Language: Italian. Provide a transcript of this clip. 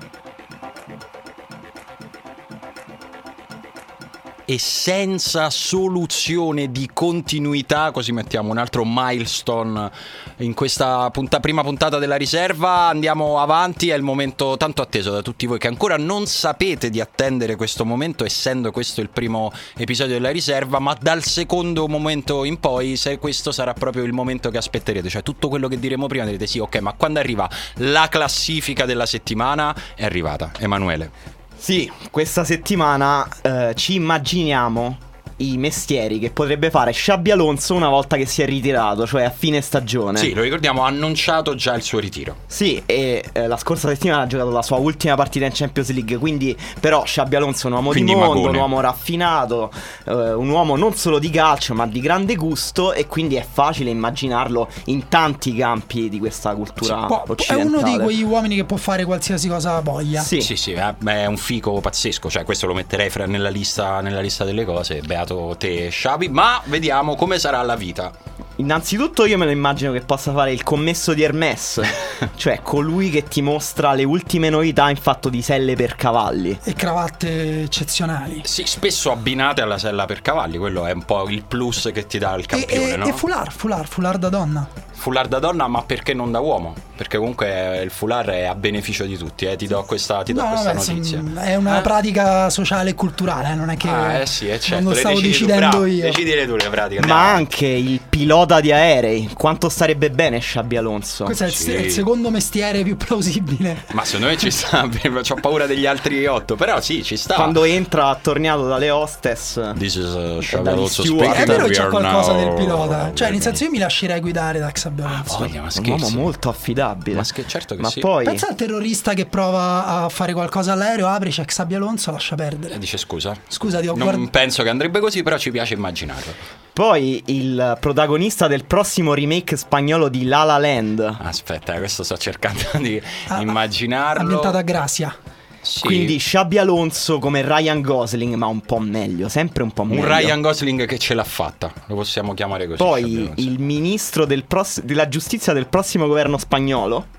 e senza soluzione di continuità, così mettiamo un altro milestone in questa punta- prima puntata della riserva. Andiamo avanti, è il momento tanto atteso da tutti voi che ancora non sapete di attendere questo momento, essendo questo il primo episodio della riserva, ma dal secondo momento in poi, se questo sarà proprio il momento che aspetterete, cioè tutto quello che diremo prima direte sì, ok, ma quando arriva la classifica della settimana è arrivata. Emanuele. Sì, questa settimana eh, ci immaginiamo i mestieri che potrebbe fare Sciabbi Alonso una volta che si è ritirato, cioè a fine stagione. Sì, lo ricordiamo, ha annunciato già il suo ritiro. Sì, e eh, la scorsa settimana ha giocato la sua ultima partita in Champions League, quindi però Sciabbi Alonso è un uomo Quindi di mondo, magone. un uomo raffinato, eh, un uomo non solo di calcio ma di grande gusto e quindi è facile immaginarlo in tanti campi di questa cultura Può- è uno di quegli uomini che può fare qualsiasi cosa voglia. Sì. Sì, sì, è un fico pazzesco, cioè questo lo metterei fra- nella, lista, nella lista delle cose, beato te Sciabi, ma vediamo come sarà la vita. Innanzitutto io me lo immagino che possa fare il commesso di Hermès, cioè colui che ti mostra le ultime novità in fatto di selle per cavalli. E cravatte eccezionali. Sì, spesso abbinate alla sella per cavalli, quello è un po' il plus che ti dà il E, campione, e, no? e foulard, foulard, foulard da donna. Foulard da donna, ma perché non da uomo? Perché comunque il foulard è a beneficio di tutti, eh? ti do questa, ti do No, questa vabbè, notizia. è una Eh? pratica sociale e culturale, eh, non è che Ah, eh sì, è certo. non lo le stavo decidi tu, decidendo bravo, io. Decidile tu le pratiche. Ma anche il pilota di aerei, quanto starebbe bene Sciabbi Alonso? Questo è il, Sì. il secondo mestiere più plausibile. Ma secondo me ci sta, ho paura degli altri otto, però sì, ci sta. Quando entra attorniato dalle hostess. This is uh, dagli Shabby Alonso steward. È vero che c'è qualcosa now- del pilota. Cioè, nel senso, io mi lascerei guidare da Xabi Alonso. Voglia, ma Un uomo scherzi. molto affidabile. Ma scher- certo che Ma sì. poi Pensa al terrorista che prova a fare qualcosa all'aereo, apre, c'è Xabi Alonso, lascia E perdere. dice scusa. Scusa, ti ho Non penso che andrebbe così, però ci piace immaginarlo. Poi il protagonista del prossimo remake spagnolo di La La Land. Aspetta, eh, questo sto cercando di Ah, immaginarlo. Ambientata a Gracia. Sì. Quindi Shabby Alonso come Ryan Gosling, ma un po' meglio, sempre un po' meglio. un Ryan Gosling che ce l'ha fatta, lo possiamo chiamare così. Poi il ministro del pross- della giustizia del prossimo governo spagnolo.